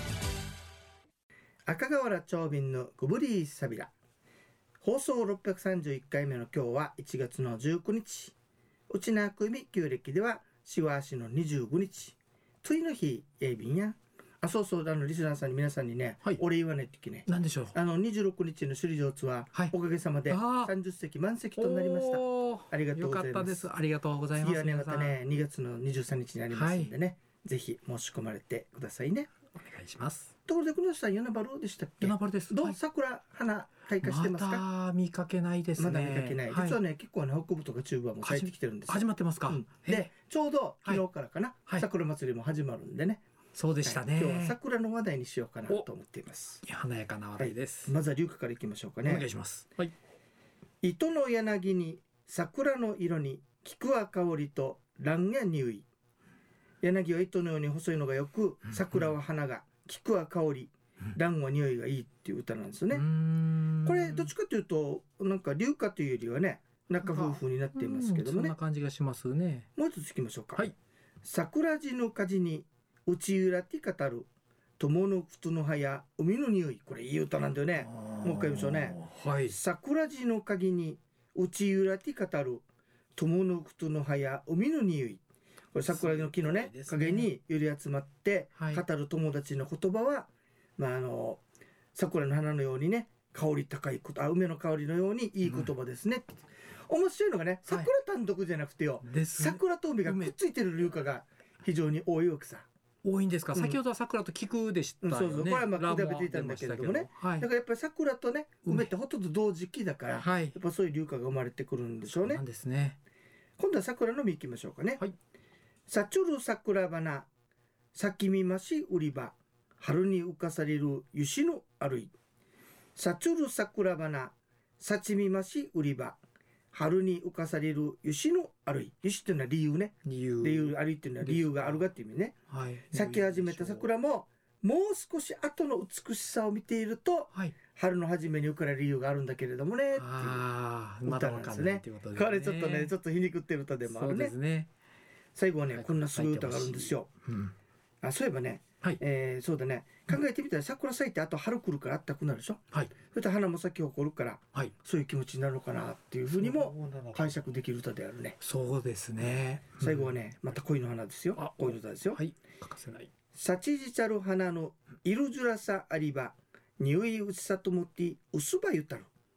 赤瓦長瓶のグブリーサビラ放送631回目の今日は1月の19日うちなくみ旧暦ではしわしの25日次の日鋭便やあそうそうあのリスナーさんに皆さんにね、はいお礼言わないといけないなんでしょう。あの26日の首里城ツアー、はいおかげさまであー30席満席となりましたおーありがとうございますよかったです。ありがとうございます。次はねま皆さんたね2月の23日にありますんでね、ぜひ申し込まれてくださいねお願いします。ところで久野さんヨナバルーでしたっけヨナバルです。どはうい桜花開花してますか、また見かけないですまね。だ見かけない、は実はね結構ね北部とか中部はもう帰ってきてるんですよ始まってますか。うんえでちょうどはい昨日からかな、はい桜祭りも始まるんでねそうでしたね。はい今日は桜の話題にしようかなと思っています華やかな話題です。まずは龍華からいきましょうかお願ねいします。はい。糸の柳に桜の色に菊は香りと蘭が匂い柳は糸のように細いのがよくうん桜は花が菊は香りうん蘭は匂いがいいっていう歌なんですよね、ねこれどっちかというとなんか流歌というよりはね仲夫婦になっていますけどもそんねな感じがしますね。もう一つ聞きましょうか、はい桜地の火事に内ゆらって語る友の靴の葉や海の匂いこれいい歌なんだよねう一も回言いましょうね。はい。桜地の鍵に内ゆらって語る友の靴の葉や海の匂いこれ桜木の木のねそうですね陰に寄り集まってはい語る友達の言葉は、まああの桜の花のようにね香り高いことあ梅の香りのようにいい言葉ですね、面白いのがね桜単独じゃなくてよ、です。桜と帯がくっついてる流花が非常に多いわけさ多いんですか。うん先ほどは桜と菊でしたよね。うんそうそうこれはまあラブ比べていたんだけれどもね出ましたけど。はいだ。からやっぱり桜とね梅梅ってほとんど同時期だから、やはい。っぱそういう流花が生まれてくるんでしょうねなんですね。今度は桜の実行きましょうかね、はいさちょる桜花咲き見まし売り場春に浮かされる湯しの歩いさちょる桜花咲ち見まし売り場春に浮かされる湯しの歩い湯しっていうのは理由ね理由理由歩いっていうのは理由があるがっていう意味ねはい咲き始めた桜ももう少し後の美しさを見ているとはい春の初めに浮かれる理由があるんだけれどもねっていうああ歌まだなんわでかすんないねっていうことですねこれちょっとねちょっと皮肉ってる歌でもあそるうでねすね最後はねはいこんなすごい歌があるんですようんあそういえばね、はいえーそうだね考えてみたら桜咲いてあと春来るからあったくなるでしょ、はいそれと花も咲き誇るからはいそういう気持ちになるのかなっていうふうにも解釈できる歌であるねそうですね最後はねまた恋の花ですよあ恋の歌ですよはい欠かせないサチジチャル花の色づらさありば、匂いうちさともって薄ばゆたる。